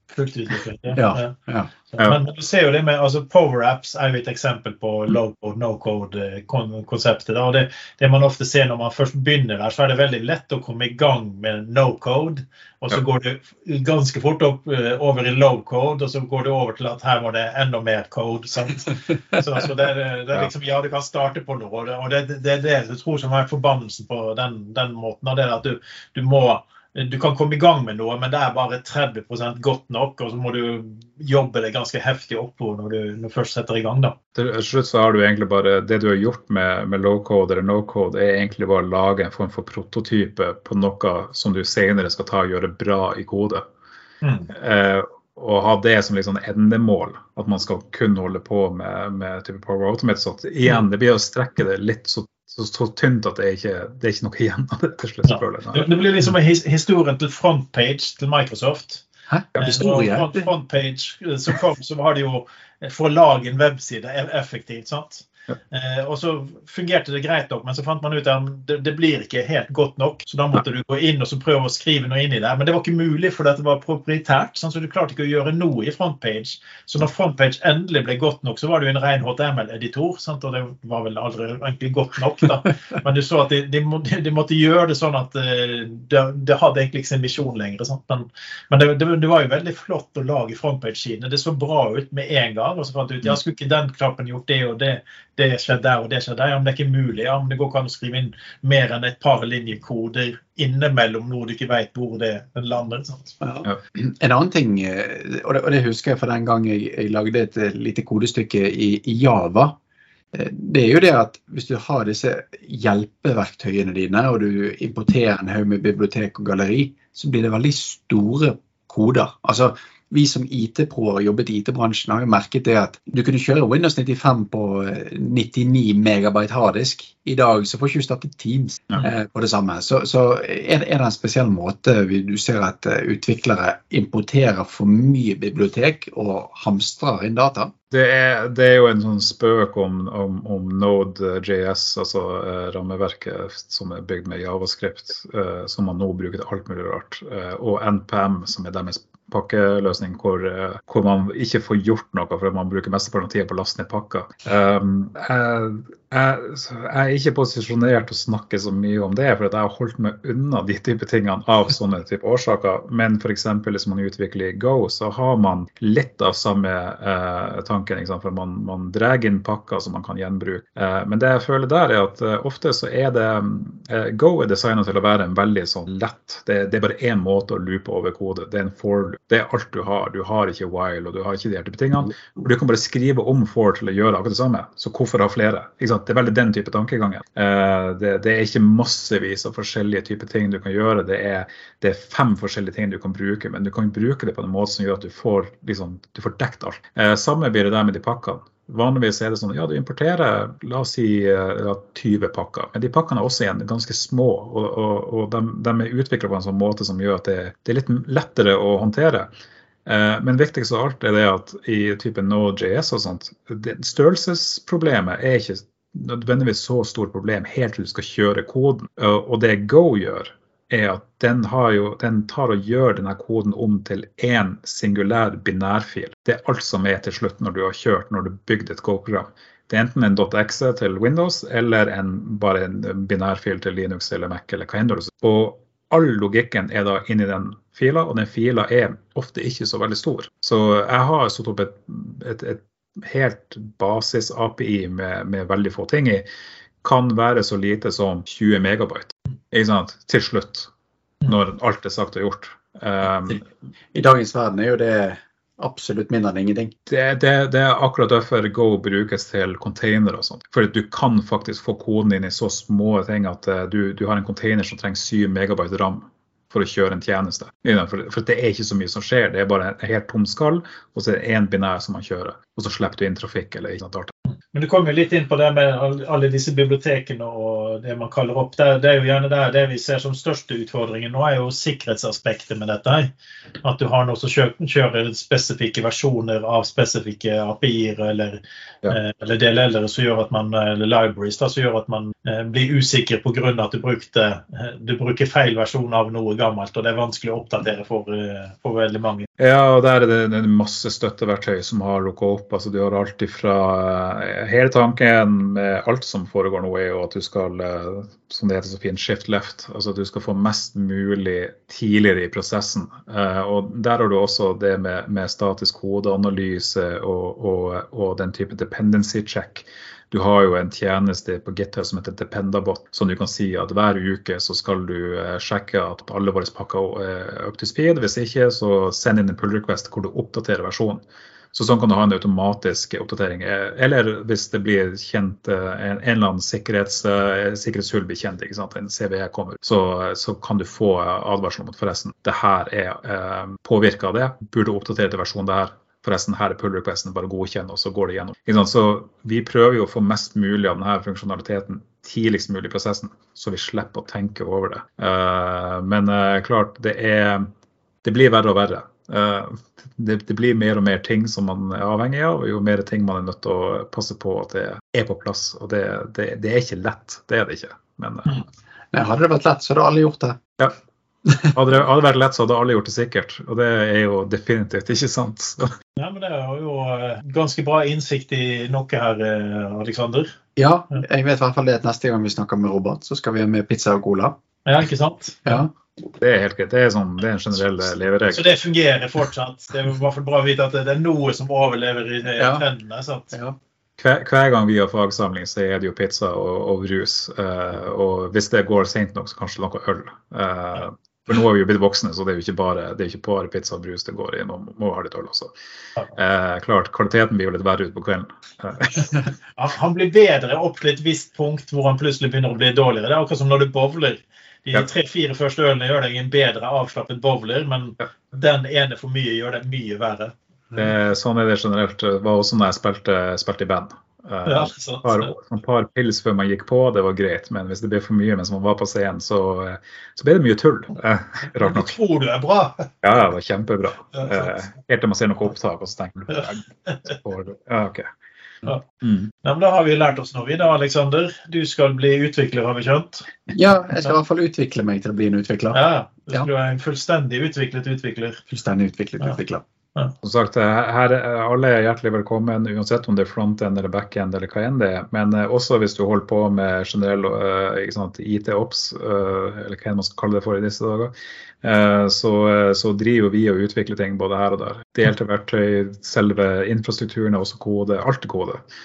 Fullt utviklet, ja. ja, ja. Men, du ser jo det med altså Power-apps er jo et eksempel på low-code, no-code-konseptet. og det, det, man ofte ser når man først begynner der, så er det veldig lett å komme i gang med no-code. Og så går det ganske fort opp uh, over i low-code, og så går det over til at her må det enda mer code. Sant? Så, så det, det, er liksom, ja, du kan starte på noe. Og det er det, det, jeg tror som er forbannelsen på den, den måten. Og det er at du, du må du kan komme i gang med noe, men det er bare 30 godt nok. Og så må du jobbe deg ganske heftig oppover når du, når du først setter i gang. da. Til slutt så har du egentlig bare, Det du har gjort med, med low code eller no code, er egentlig bare å lage en form for prototype på noe som du senere skal ta og gjøre bra i kode. Mm. Eh, og ha det som liksom endemål, at man skal kun holde på med, med type Power Automate. Så igjen, det blir å strekke det litt så så, så, tynt at det er ikke det er ikke noe igjen av det til slutt. Ja. Det blir liksom historien til frontpage til Microsoft. Hæ? Ja, historie? Front, frontpage som kom, så var det jo for å lage en webside effektivt. sant? Eh, og så fungerte det greit nok, men så fant man ut at det, det, blir ikke helt godt nok. Så da måtte du gå inn og så prøve å skrive noe inn i det. Men det var ikke mulig, for det var proprietært. Sånn, så du klarte ikke å gjøre noe i frontpage. Så når frontpage endelig ble godt nok, så var det jo en ren HTML-editor. Og det var vel aldri egentlig godt nok, da. Men du så at de, de, må, de måtte gjøre det sånn at uh, det, de hadde egentlig ikke sin misjon lenger. Men, men det, det, var jo veldig flott å lage frontpage-sidene. Det så bra ut med en gang. Og så fant du ut ja, skulle ikke den knappen gjort det og det det skjedde der og det skjedde der. Ja, men det er ikke mulig. Ja, men det går ikke an å skrive inn mer enn et par linjekoder innimellom noe du ikke vet hvor det lander. Ja. En annen ting, eh, og det, og det, husker jeg fra den gang jeg, jeg lagde et eh, lite kodestykke i, i, Java. Eh, det er jo det at hvis du har disse hjelpeverktøyene dine, og du importerer en haug med bibliotek og galleri, så blir det veldig store koder. Altså, vi som IT-proer jobbet i IT-bransjen, har jo merket det at du kunne kjøre Windows 95 på 99 eh, megabyte harddisk. I dag så får ikke du startet Teams eh, på det samme. Så, så er, er, det en spesiell måte du ser at eh, utviklere importerer for mye bibliotek og hamstrer inn data? Det er, det er, jo en sånn spøk om, om, om Node.js, altså eh, rammeverket som er bygd med javascript, eh, som man nå bruker til alt mulig rart, eh, og NPM, som er deres pakkeløsning hvor, eh, hvor, man ikke får gjort noe fordi man bruker mesteparten av tida på å laste ned pakker. Um, jeg, jeg, er ikke posisjonert til å snakke så mye om det, for jeg har holdt meg unna de type tingene av sånne type årsaker. Men f.eks. hvis man utvikler Go, så har man litt av samme eh, tanken. For man, man drar inn pakker som man kan gjenbruke. Eh, men det jeg føler der, er at eh, ofte så er det eh, Go er designet til å være en veldig sånn lett Det, det er bare én måte å loope over kode. Det er en for det er alt du har. Du har ikke while og du har ikke de her type tingene. Du kan bare skrive om for til å gjøre akkurat det samme. Så hvorfor ha flere? Det er veldig den type tankegangen. Eh, det, er ikke massevis av forskjellige typer ting du kan gjøre. Det er, det er, fem forskjellige ting du kan bruke, men du kan bruke det på en måte som gjør at du får, liksom, du får dekt alt. Eh, samme blir det der med de pakkene. Vanligvis er det sånn ja, du importerer la oss si 20 pakker, men de pakkene er også igjen ganske små. Og, og, og de, de, er utvikla på en sånn måte som gjør at det, det er litt lettere å håndtere. Eh, men viktigst av alt er det at i type Node.js og sånt, størrelsesproblemet er ikke nødvendigvis så stort problem helt til du skal kjøre koden. Og det Go gjør, er at den, jo, den, tar og gjør denne koden om til én singulær binærfil. Det er alt som er til slutt når du har kjørt, når du har bygd et Go-program. Det er enten en .exe til Windows eller en, bare en binærfil til Linux eller Mac eller hva enn det Og all logikken er da inni den fila, og den fila er ofte ikke så veldig stor. Så jeg har satt opp et, et, et helt basis-API med, med veldig få ting i. Kan være så lite som 20 megabyte til slutt, når alt er sagt og gjort. Um, I dagens verden er jo det absolutt mindre enn ingenting. Det, det, det er akkurat derfor Go brukes til container og sånt. For du kan faktisk få koden din i så små ting at eh, du, du har en container som trenger 7 megabyte ram for å kjøre en tjeneste. For, det er ikke så mye som skjer. Det er bare en helt tom skall, og så er det én binær som man kjører. Og så slipper du inn trafikk eller ikke data. Men du kom jo litt inn på det med alle disse bibliotekene og det man kaller opp. Det, det er jo gjerne der det vi ser som største utfordringen nå, er jo sikkerhetsaspektet med dette. At du har noe som kjører spesifikke versjoner av spesifikke API-er eller, Ja. eh, eller DLL-ere som gjør at man, eller libraries da, som gjør at man eh, blir usikker pga. at du, brukte, eh, du bruker feil versjon av noe gammelt. Og det er vanskelig å oppdatere for, for veldig mange. Ja, og der er det, er masse støtteverktøy som har dukket opp. Altså, du har alt ifra eh, Hele tanken med alt som foregår nå, er jo at du skal, eh, som det heter så fint, shift left. Altså at du skal få mest mulig tidligere i prosessen. Eh, og der har du også det med, med statisk kodeanalyse og, og, og den type dependency check. Du har jo en tjeneste på GitHub som heter Dependabot, som du kan si at hver uke så skal du eh, sjekke at alle våre pakker er up to speed. Hvis ikke, så send inn en pull request hvor du oppdaterer versjonen. Så sånn kan du ha en automatisk oppdatering. Eh, Eller hvis det blir kjent eh, en, eller annen sikkerhets, eh, sikkerhetshull blir kjent, ikke sant? en CVE kommer, så, så kan du få advarsel om at forresten, det her er eh, påvirka av det. Burde oppdatere til versjonen det her. Forresten, her er pull requesten, bare godkjenn, og så går det gjennom. Så vi prøver jo å få mest mulig av denne funksjonaliteten tidligst mulig i prosessen, så vi slipper å tenke over det. Eh, men eh, klart, det er Det blir verre og verre. Eh, det, det blir mer og mer ting som man er avhengig av, og jo mer ting man er nødt til å passe på at det er på plass. Og det, det, det er ikke lett, det er det ikke. Men eh, Nei, hadde det vært lett, så hadde alle gjort det. ja. Hadde det hadde vært lett, så hadde alle gjort det sikkert. Og det er jo definitivt ikke sant. Så, Ja, men Det er jo eh, ganske bra innsikt i noe her, eh, Aleksander. Ja, jeg vet i hvert fall det at neste gang vi snakker med Robert, så skal vi ha med pizza og cola. Ja, ikke sant? Ja. det er helt greit. Det er, sånn, det er en generell Så det fungerer fortsatt. Det er i hvert fall bra å vite at det er noe som overlever i Ja. trendene. sant? ja. Hver, hver gang vi har fagsamling, så er det jo pizza og, og rus. Uh, og hvis det går sent nok, så kanskje noe øl. Eh, for nå er vi jo blitt voksne, så det er jo ikke bare, det ikke bare pizza og brus det går i. Nå må ha litt øl også. Eh, klart, kvaliteten blir jo litt verre utpå kvelden. Eh, Han, han blir bedre opp til et visst punkt hvor han plutselig begynner å bli dårligere. Det er akkurat som når du bowler. De Ja. tre-fire første ølene gjør deg en bedre avslappet bowler, men Ja. den ene for mye gjør deg mye verre. det, sånn er det generelt. Det var også når jeg spilte, spilte i band. Eh, Ja, sant? par, et par pils før man gikk på, det var greit. Men hvis det ble for mye mens man var på scenen, så, eh, så ble det mye tull. Eh, rart Du tror du er bra. Ja, det var kjempebra. Ja, Eh, helt til man ser noe opptak, og så tenker man ja, OK. Ja. Mm. Men da har vi lært oss noe, vi da, Aleksander. Du skal bli utvikler, har vi skjønt? ja, jeg skal i hvert fall utvikle meg til å bli en utvikler. Ja, Du være en fullstendig utviklet utvikler. Fullstendig utviklet Ja. utvikler. Som sagt, eh, her er alle er hjertelig velkommen, uansett om det er front-end eller back-end eller hva enn det er. Men eh, også hvis du holder på med generell eh, IT-ops, eller hva enn man skal kalle det for i disse dager, så, så driver vi og utvikler ting både her og der. Delte verktøy, selve infrastrukturen er også kode. Alt er kode.